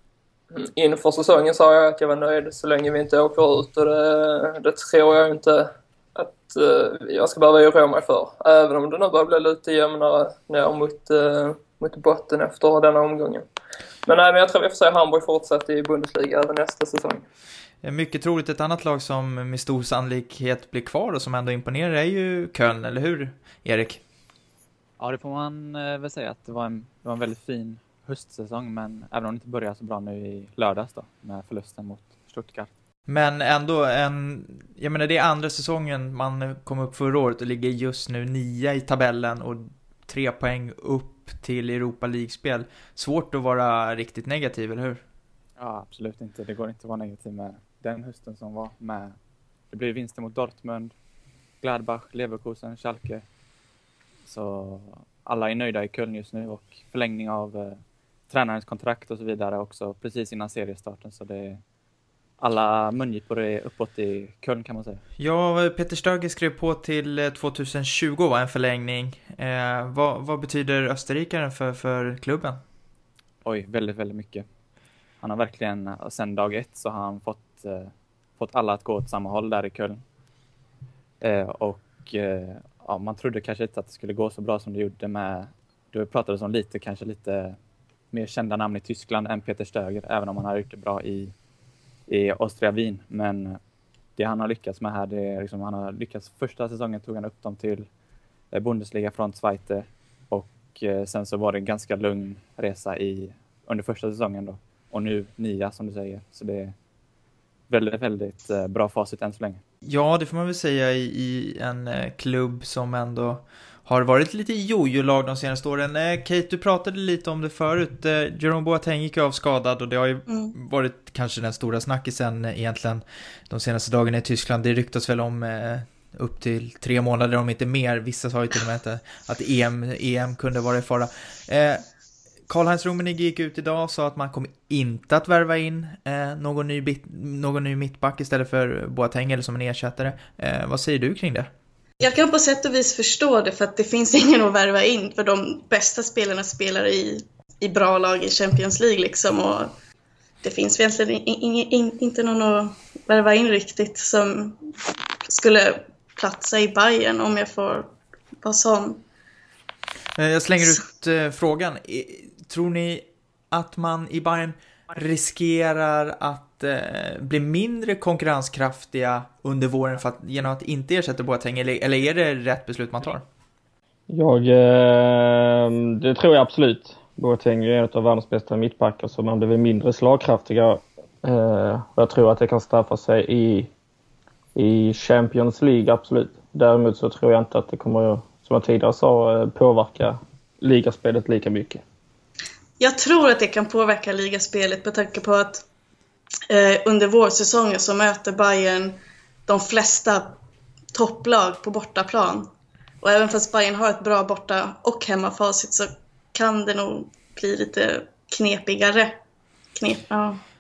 Inför säsongen sa jag att jag var nöjd så länge vi inte åker ut och det, det tror jag inte att uh, jag ska behöva oroa mig för. Även om det nu börjar bli lite jämnare ner mot, uh, mot botten efter denna omgången. Men nej, men jag tror vi får se Hamburg fortsätta i Bundesliga även nästa säsong. Mycket troligt ett annat lag som med stor sannolikhet blir kvar och som ändå imponerar är ju Köln, eller hur Erik? Ja, det får man eh, väl säga att det var en, det var en väldigt fin höstsäsong, men även om det inte började så bra nu i lördags då, med förlusten mot Stuttgart. Men ändå en, jag menar det är andra säsongen man kom upp förra året och ligger just nu nia i tabellen och tre poäng upp till Europa League-spel. Svårt att vara riktigt negativ, eller hur? Ja, absolut inte. Det går inte att vara negativ med den hösten som var med. Det blev vinster mot Dortmund, Gladbach, Leverkusen, Schalke. Så alla är nöjda i Köln just nu och förlängning av eh, tränarens kontrakt och så vidare också precis innan seriestarten. Så det är alla mungipor är uppåt i Köln kan man säga. Ja, Peter Stöger skrev på till 2020 eh, var en förlängning. Eh, vad, vad, betyder österrikaren för, för klubben? Oj, väldigt, väldigt mycket. Han har verkligen, sen dag ett så har han fått, eh, fått alla att gå åt samma håll där i Köln. Eh, och eh, ja, man trodde kanske inte att det skulle gå så bra som det gjorde med, du pratade om lite, kanske lite mer kända namn i Tyskland än Peter Stöger, även om han har gjort det bra i, i Austria Wien. Men det han har lyckats med här, det är liksom, han har lyckats, första säsongen tog han upp dem till eh, Bundesliga från Zweite och eh, sen så var det en ganska lugn resa i, under första säsongen då. Och nu nia som du säger, så det är väldigt, väldigt eh, bra facit än så länge. Ja, det får man väl säga i, i en klubb som ändå har varit lite jojo-lag de senaste åren. Eh, Kate, du pratade lite om det förut. Eh, Jerome Boateng gick av skadad och det har ju mm. varit kanske den stora snackisen eh, egentligen de senaste dagarna i Tyskland. Det ryktas väl om upp till tre månader om inte mer. Vissa sa ju till och med att, att EM, EM kunde vara i fara. Karl-Heinz Rummenigge gick ut idag och sa att man kommer inte att värva in eh, någon, ny bit, någon ny mittback istället för Boateng eller som en ersättare. Eh, vad säger du kring det? Jag kan på sätt och vis förstå det för att det finns ingen att värva in för de bästa spelarna spelar i, i bra lag i Champions League liksom och det finns egentligen in, in, in, inte någon att värva in riktigt som skulle platsa i Bayern om jag får vara sån. Eh, jag slänger ut eh, frågan. Tror ni att man i Bayern riskerar att eh, bli mindre konkurrenskraftiga under våren för att, genom att inte ersätta Boateng, eller, eller är det rätt beslut man tar? Jag, eh, det tror jag absolut. Boateng är en av världens bästa mittbackar så man blir väl mindre slagkraftiga. Eh, jag tror att det kan straffa sig i, i Champions League, absolut. Däremot så tror jag inte att det kommer, som jag tidigare sa, eh, påverka ligaspelet lika mycket. Jag tror att det kan påverka ligaspelet med tanke på att eh, under vårsäsongen så möter Bayern de flesta topplag på bortaplan. Och även fast Bayern har ett bra borta och hemmafacit så kan det nog bli lite knepigare. Knep, ja.